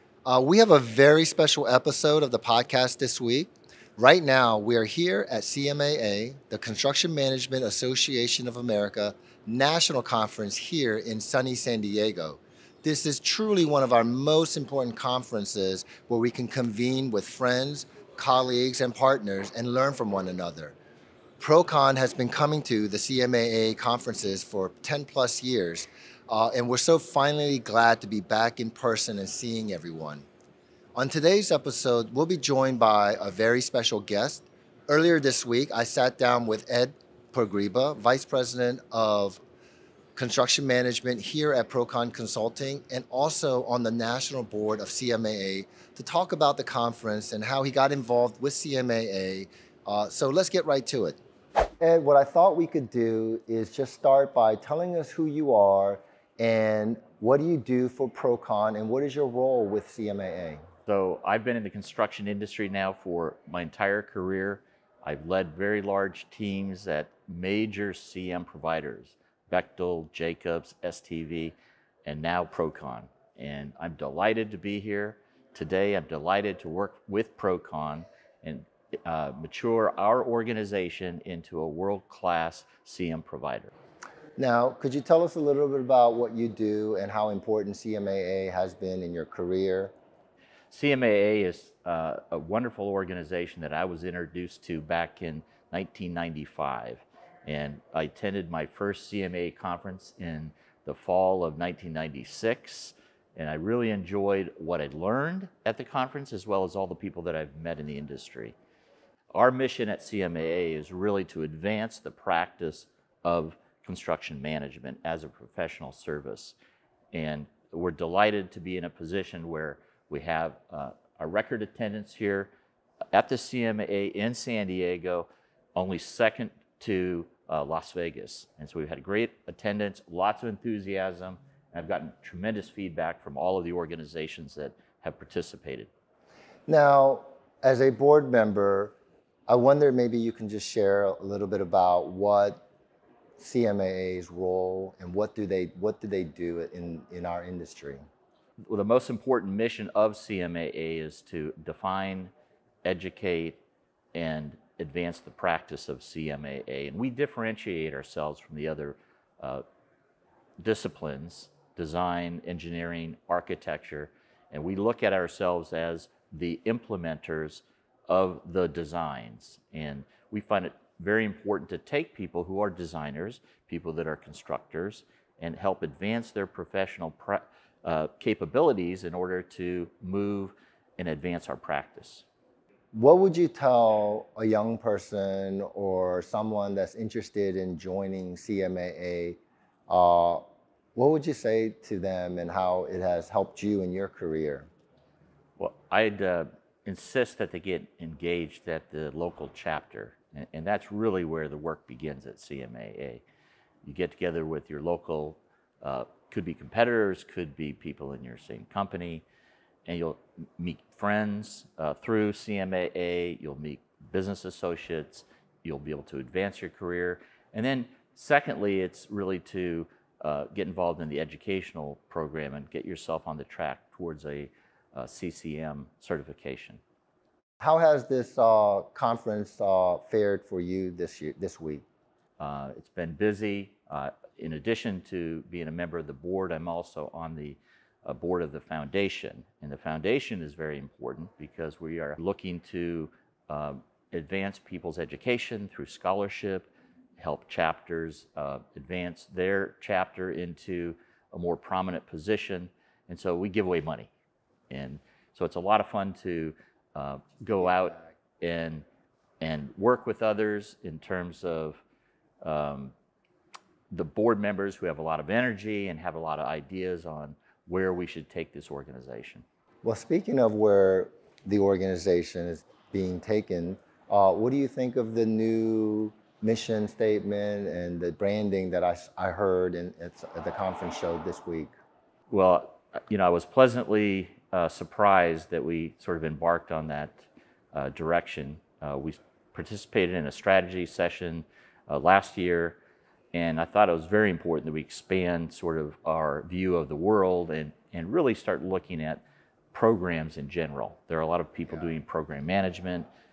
Uh, we have a very special episode of the podcast this week. Right now, we are here at CMAA, the Construction Management Association of America National Conference here in sunny San Diego. This is truly one of our most important conferences where we can convene with friends, colleagues, and partners and learn from one another. Procon has been coming to the CMAA conferences for 10 plus years, uh, and we're so finally glad to be back in person and seeing everyone. On today's episode, we'll be joined by a very special guest. Earlier this week, I sat down with Ed Pogreba, Vice President of Construction Management here at Procon Consulting, and also on the National Board of CMAA to talk about the conference and how he got involved with CMAA. Uh, so let's get right to it. Ed, what I thought we could do is just start by telling us who you are and what do you do for Procon and what is your role with CMAA? So I've been in the construction industry now for my entire career. I've led very large teams at major CM providers, Bechtel, Jacobs, STV, and now Procon. And I'm delighted to be here. Today, I'm delighted to work with Procon and uh, mature our organization into a world-class CM provider. Now, could you tell us a little bit about what you do and how important CMAA has been in your career? CMAA is uh, a wonderful organization that I was introduced to back in 1995. And I attended my first CMA conference in the fall of 1996 and I really enjoyed what I'd learned at the conference as well as all the people that I've met in the industry. Our mission at CMAA is really to advance the practice of construction management as a professional service. And we're delighted to be in a position where we have uh, a record attendance here at the CMAA in San Diego, only second to uh, Las Vegas. And so we've had great attendance, lots of enthusiasm, And I've gotten tremendous feedback from all of the organizations that have participated. Now, as a board member, I wonder maybe you can just share a little bit about what CMAA's role and what do they what do they do in, in our industry? Well, the most important mission of CMAA is to define, educate, and advance the practice of CMAA. And we differentiate ourselves from the other uh, disciplines design, engineering, architecture, and we look at ourselves as the implementers of the designs. And we find it very important to take people who are designers, people that are constructors, and help advance their professional uh, capabilities in order to move and advance our practice. What would you tell a young person or someone that's interested in joining CMAA uh, what would you say to them and how it has helped you in your career? Well, I'd uh, insist that they get engaged at the local chapter, and, and, that's really where the work begins at CMAA. You get together with your local, uh, could be competitors, could be people in your same company, and you'll meet friends uh, through CMAA, you'll meet business associates, you'll be able to advance your career. And then, secondly, it's really to uh, get involved in the educational program and get yourself on the track towards a, a CCM certification. How has this uh, conference uh, fared for you this year, this week? Uh, it's been busy. Uh, in addition to being a member of the board, I'm also on the uh, board of the foundation. And the foundation is very important because we are looking to advance people's education through scholarship help chapters uh, advance their chapter into a more prominent position. And so we give away money. And so it's a lot of fun to uh, go out and, and work with others in terms of um, the board members who have a lot of energy and have a lot of ideas on where we should take this organization. Well, speaking of where the organization is being taken, uh, what do you think of the new mission statement and the branding that I, I heard in, at the conference show this week? Well, you know, I was pleasantly uh, surprised that we sort of embarked on that uh, direction. Uh, we participated in a strategy session uh, last year, and I thought it was very important that we expand sort of our view of the world and, and really start looking at programs in general. There are a lot of people yeah. doing program management.